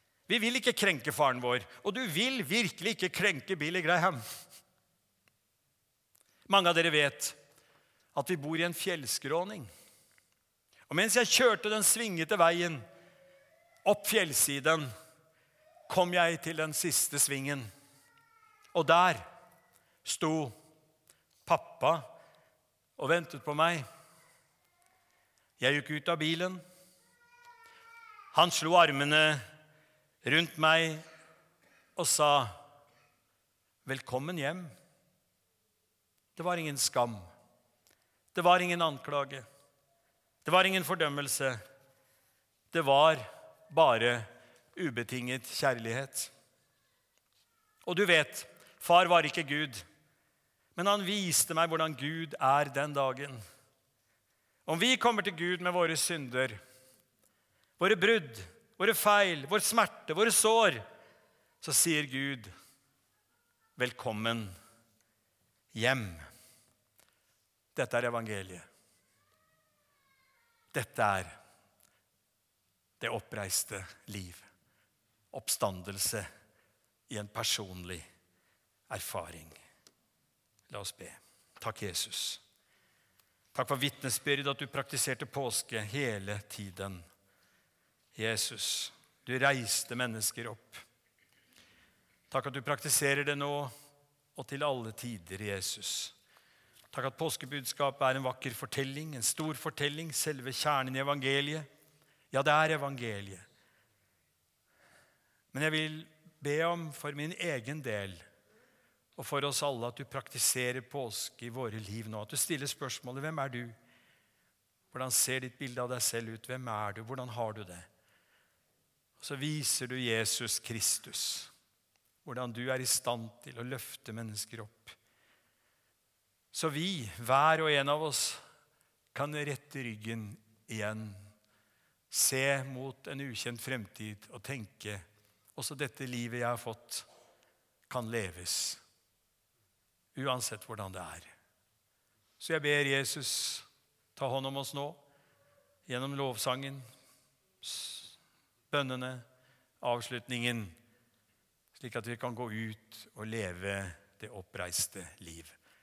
Vi vil ikke krenke faren vår, og du vil virkelig ikke krenke Billy Graham. Mange av dere vet at vi bor i en fjellskråning. Og mens jeg kjørte den svingete veien opp fjellsiden kom jeg til den siste svingen. Og der sto pappa og ventet på meg. Jeg gikk ut av bilen. Han slo armene rundt meg og sa 'Velkommen hjem'. Det var ingen skam. Det var ingen anklage. Det var ingen fordømmelse. Det var bare ubetinget kjærlighet. Og du vet, far var ikke Gud, men han viste meg hvordan Gud er den dagen. Om vi kommer til Gud med våre synder, våre brudd, våre feil, vår smerte, våre sår, så sier Gud, 'Velkommen hjem'. Dette er evangeliet. Dette er det oppreiste liv. Oppstandelse i en personlig erfaring. La oss be. Takk, Jesus. Takk for vitnesbyrd at du praktiserte påske hele tiden. Jesus, du reiste mennesker opp. Takk at du praktiserer det nå og til alle tider, Jesus. Takk at påskebudskapet er en vakker fortelling, en stor fortelling, selve kjernen i evangeliet. Ja, det er evangeliet. Men jeg vil be om for min egen del og for oss alle at du praktiserer påske i våre liv nå. At du stiller spørsmålet 'Hvem er du?' Hvordan ser ditt bilde av deg selv ut? Hvem er du? Hvordan har du det? Og Så viser du Jesus Kristus, hvordan du er i stand til å løfte mennesker opp. Så vi, hver og en av oss, kan rette ryggen igjen, se mot en ukjent fremtid og tenke også dette livet jeg har fått, kan leves. Uansett hvordan det er. Så jeg ber Jesus ta hånd om oss nå gjennom lovsangen bønnene, avslutningen, slik at vi kan gå ut og leve det oppreiste liv.